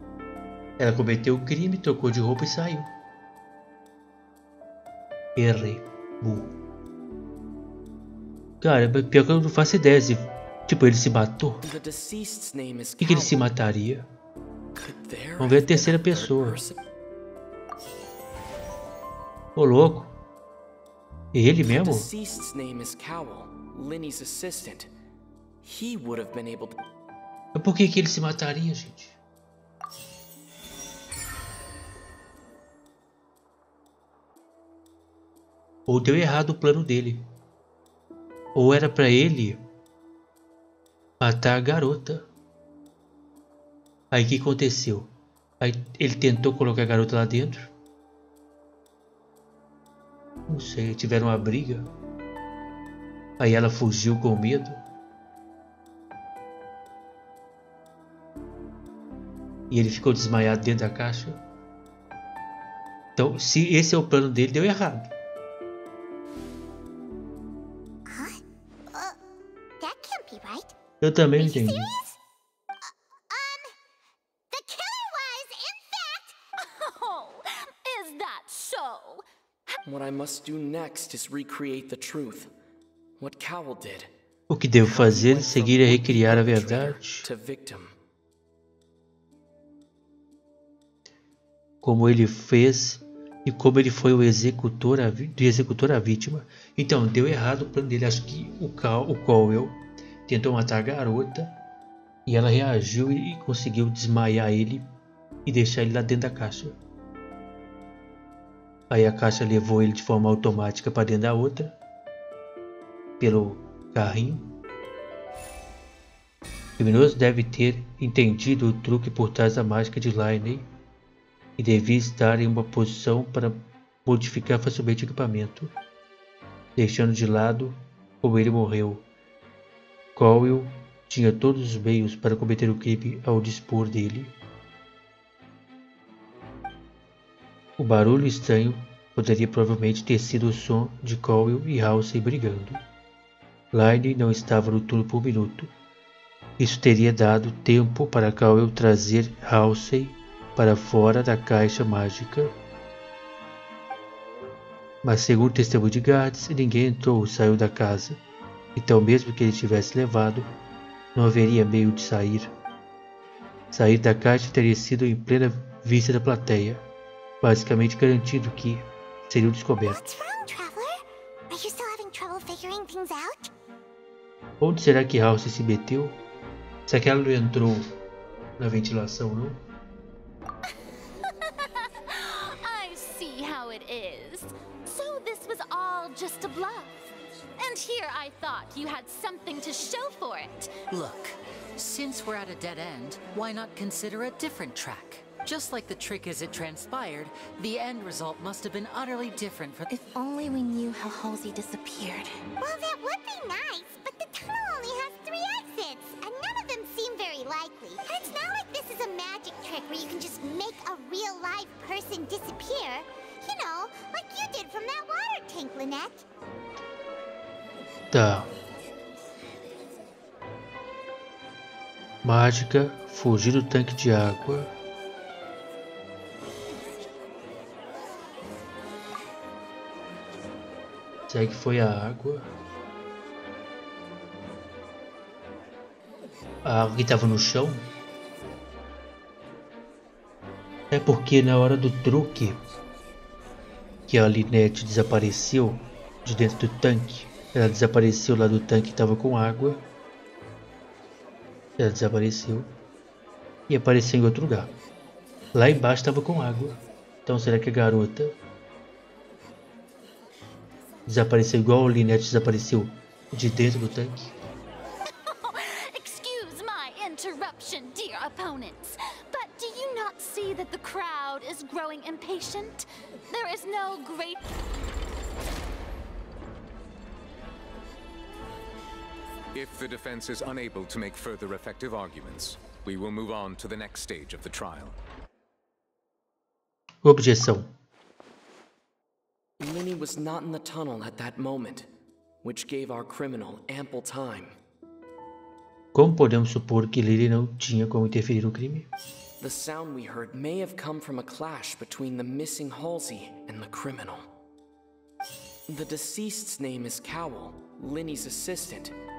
Ela cometeu o crime, trocou de roupa e saiu. Errei. Cara, é pior que eu não faço ideia se. Tipo, ele se matou. Por que, que ele se mataria? Vamos ver a terceira pessoa. Ô louco. Ele mesmo? Mas por que, que ele se mataria, gente? Ou deu errado o plano dele. Ou era pra ele matar a garota. Aí o que aconteceu? Aí ele tentou colocar a garota lá dentro. Não sei, tiveram uma briga. Aí ela fugiu com medo. E ele ficou desmaiado dentro da caixa. Então, se esse é o plano dele, deu errado. What Cowell did. O que devo fazer é from seguir a would-be recriar a verdade. Como ele fez e como ele foi o executor, a executor à vítima. Então, deu errado o plano dele. Acho que o, Cal, o Cowell tentou matar a garota e ela reagiu e conseguiu desmaiar ele e deixar ele lá dentro da caixa. Aí a caixa levou ele de forma automática para dentro da outra, pelo carrinho. O criminoso deve ter entendido o truque por trás da mágica de Liney e devia estar em uma posição para modificar facilmente o equipamento, deixando de lado como ele morreu. Cowell tinha todos os meios para cometer o crime ao dispor dele. O barulho estranho poderia provavelmente ter sido o som de Cowell e Halsey brigando. Line não estava no túnel por minuto. Isso teria dado tempo para Cowell trazer Halsey para fora da caixa mágica. Mas segundo o testemunho de Gades, ninguém entrou ou saiu da casa. Então mesmo que ele tivesse levado, não haveria meio de sair. Sair da caixa teria sido em plena vista da plateia, basicamente garantindo que seria descoberto. what's wrong, Traveler? Are you still having trouble figuring things out? Onde será que Halsey se meteu? Será que ela não entrou na ventilação, não? I see how it is. So this was all just a bluff. And here I thought you had something to show for it. Look, since we're at a dead end, why not consider a different track? Just like the trick as it transpired, the end result must have been utterly different for- If only we knew how Halsey disappeared. Well, that would be nice, but the tunnel only has three exits, and none of them seem very likely. And it's not like this is a magic trick where you can just make a real live person disappear. You know, like you did from that water tank, Lynette. Tá. Mágica, fugir do tanque de água. Será que foi a água? A água que estava no chão? É porque na hora do truque que a Linette desapareceu de dentro do tanque, ela desapareceu lá do tanque que estava com água. Ela desapareceu e apareceu em outro lugar. Lá embaixo estava com água. Então será que a garota desapareceu igual a Linette desapareceu de dentro do tanque? Excuse my interruption, dear opponents, but do you not see that the crowd is growing impatient? There is no great... If the defense is unable to make further effective arguments, we will move on to the next stage of the trial. Objeção. Lyney was not in the tunnel at that moment, which gave our criminal ample time. Como podemos supor que Lily não tinha como interferir no crime? The sound we heard may have come from a clash between the missing Halsey and the criminal. The deceased's name is Cowell, Lyney's assistant.